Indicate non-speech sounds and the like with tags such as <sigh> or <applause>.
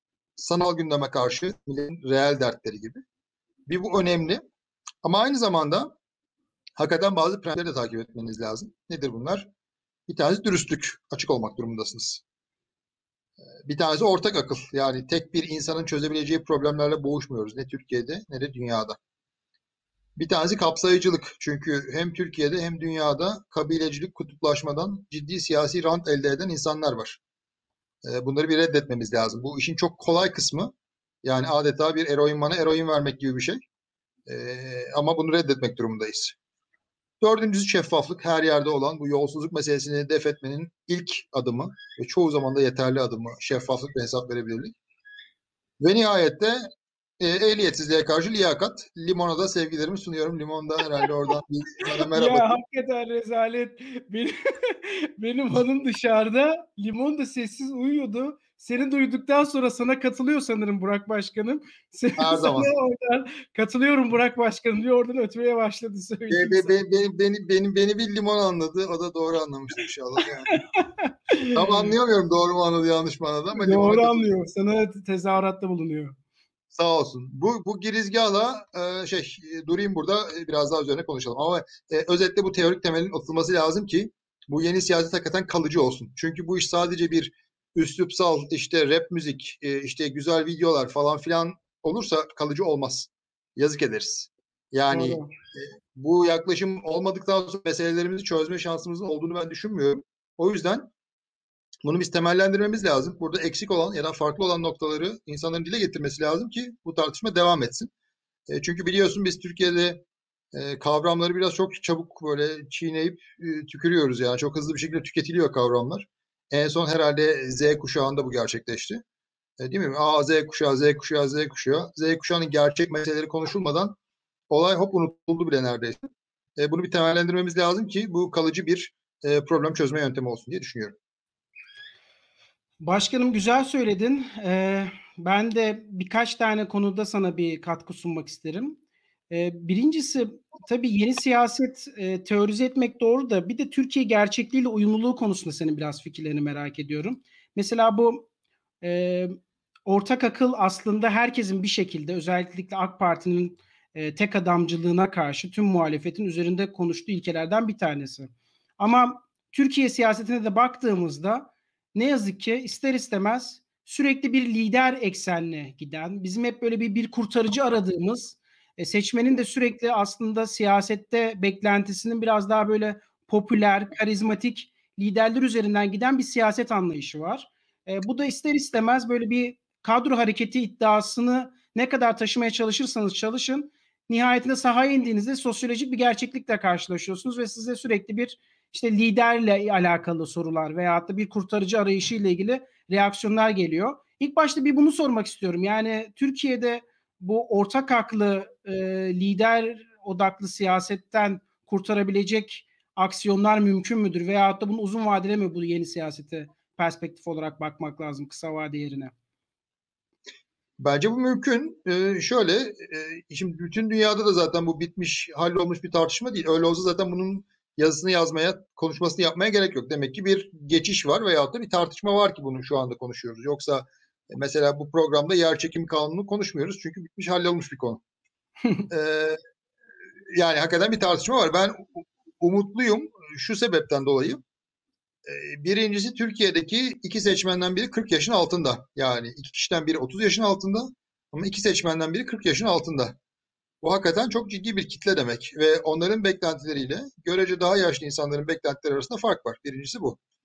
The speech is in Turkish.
Sanal gündeme karşı reel dertleri gibi. Bir bu önemli. Ama aynı zamanda hakikaten bazı prensipleri de takip etmeniz lazım. Nedir bunlar? Bir tanesi dürüstlük. Açık olmak durumundasınız. Bir tanesi ortak akıl. Yani tek bir insanın çözebileceği problemlerle boğuşmuyoruz. Ne Türkiye'de ne de dünyada. Bir tanesi kapsayıcılık. Çünkü hem Türkiye'de hem dünyada kabilecilik, kutuplaşmadan ciddi siyasi rant elde eden insanlar var. Ee, bunları bir reddetmemiz lazım. Bu işin çok kolay kısmı. Yani adeta bir eroin bana eroin vermek gibi bir şey. Ee, ama bunu reddetmek durumundayız. Dördüncüsü şeffaflık. Her yerde olan bu yolsuzluk meselesini def etmenin ilk adımı ve çoğu zaman da yeterli adımı şeffaflık ve hesap verebilirlik. Ve nihayette e, ehliyetsizliğe karşı liyakat. Limon'a da sevgilerimi sunuyorum. Limon'da herhalde oradan bir <laughs> merhaba. Ya hakikaten rezalet. Benim, <laughs> benim hanım dışarıda. Limon da sessiz uyuyordu. Seni duyduktan sonra sana katılıyor sanırım Burak Başkanım. <laughs> Sen, Her zaman. Oradan, katılıyorum Burak Başkanım diyor. Oradan ötmeye başladı. Be, be, be, beni, beni, beni bir limon anladı. O da doğru anlamıştı inşallah. Yani. Tam anlayamıyorum doğru mu anladı yanlış mı anladı ama Doğru anlıyor. Sana tezahüratta bulunuyor. Sağ olsun. Bu, bu girizgahla e, şey durayım burada e, biraz daha üzerine konuşalım. Ama e, özetle bu teorik temelin atılması lazım ki bu yeni siyaset hakikaten kalıcı olsun. Çünkü bu iş sadece bir üslupsal işte rap müzik, e, işte güzel videolar falan filan olursa kalıcı olmaz. Yazık ederiz. Yani e, bu yaklaşım olmadıktan sonra meselelerimizi çözme şansımızın olduğunu ben düşünmüyorum. O yüzden bunu biz temellendirmemiz lazım. Burada eksik olan ya da farklı olan noktaları insanların dile getirmesi lazım ki bu tartışma devam etsin. E, çünkü biliyorsun biz Türkiye'de e, kavramları biraz çok çabuk böyle çiğneyip e, tükürüyoruz yani. Çok hızlı bir şekilde tüketiliyor kavramlar. En son herhalde Z kuşağında bu gerçekleşti. E, değil mi? Aa Z kuşağı, Z kuşağı, Z kuşağı. Z kuşağının gerçek meseleleri konuşulmadan olay hop unutuldu bile neredeyse. E, bunu bir temellendirmemiz lazım ki bu kalıcı bir e, problem çözme yöntemi olsun diye düşünüyorum. Başkanım güzel söyledin. Ee, ben de birkaç tane konuda sana bir katkı sunmak isterim. Ee, birincisi tabii yeni siyaset e, teorize etmek doğru da bir de Türkiye gerçekliğiyle uyumluluğu konusunda senin biraz fikirlerini merak ediyorum. Mesela bu e, ortak akıl aslında herkesin bir şekilde özellikle AK Parti'nin e, tek adamcılığına karşı tüm muhalefetin üzerinde konuştuğu ilkelerden bir tanesi. Ama Türkiye siyasetine de baktığımızda ne yazık ki ister istemez sürekli bir lider eksenine giden, bizim hep böyle bir bir kurtarıcı aradığımız, e, seçmenin de sürekli aslında siyasette beklentisinin biraz daha böyle popüler, karizmatik liderler üzerinden giden bir siyaset anlayışı var. E, bu da ister istemez böyle bir kadro hareketi iddiasını ne kadar taşımaya çalışırsanız çalışın, nihayetinde sahaya indiğinizde sosyolojik bir gerçeklikle karşılaşıyorsunuz ve size sürekli bir işte liderle alakalı sorular veya da bir kurtarıcı arayışı ile ilgili reaksiyonlar geliyor. İlk başta bir bunu sormak istiyorum. Yani Türkiye'de bu ortak aklı e, lider odaklı siyasetten kurtarabilecek aksiyonlar mümkün müdür? Veyahut da bunun uzun vadede mi bu yeni siyasete perspektif olarak bakmak lazım kısa vade yerine? Bence bu mümkün. Ee, şöyle, e, şimdi bütün dünyada da zaten bu bitmiş, hallolmuş bir tartışma değil. Öyle olsa zaten bunun yazısını yazmaya, konuşmasını yapmaya gerek yok. Demek ki bir geçiş var veyahut da bir tartışma var ki bunu şu anda konuşuyoruz. Yoksa e, mesela bu programda yer çekim kanunu konuşmuyoruz çünkü bitmiş hallolmuş bir konu. <laughs> ee, yani hakikaten bir tartışma var. Ben umutluyum şu sebepten dolayı. birincisi Türkiye'deki iki seçmenden biri 40 yaşın altında. Yani iki kişiden biri 30 yaşın altında ama iki seçmenden biri 40 yaşın altında. Bu hakikaten çok ciddi bir kitle demek ve onların beklentileriyle görece daha yaşlı insanların beklentileri arasında fark var. Birincisi bu.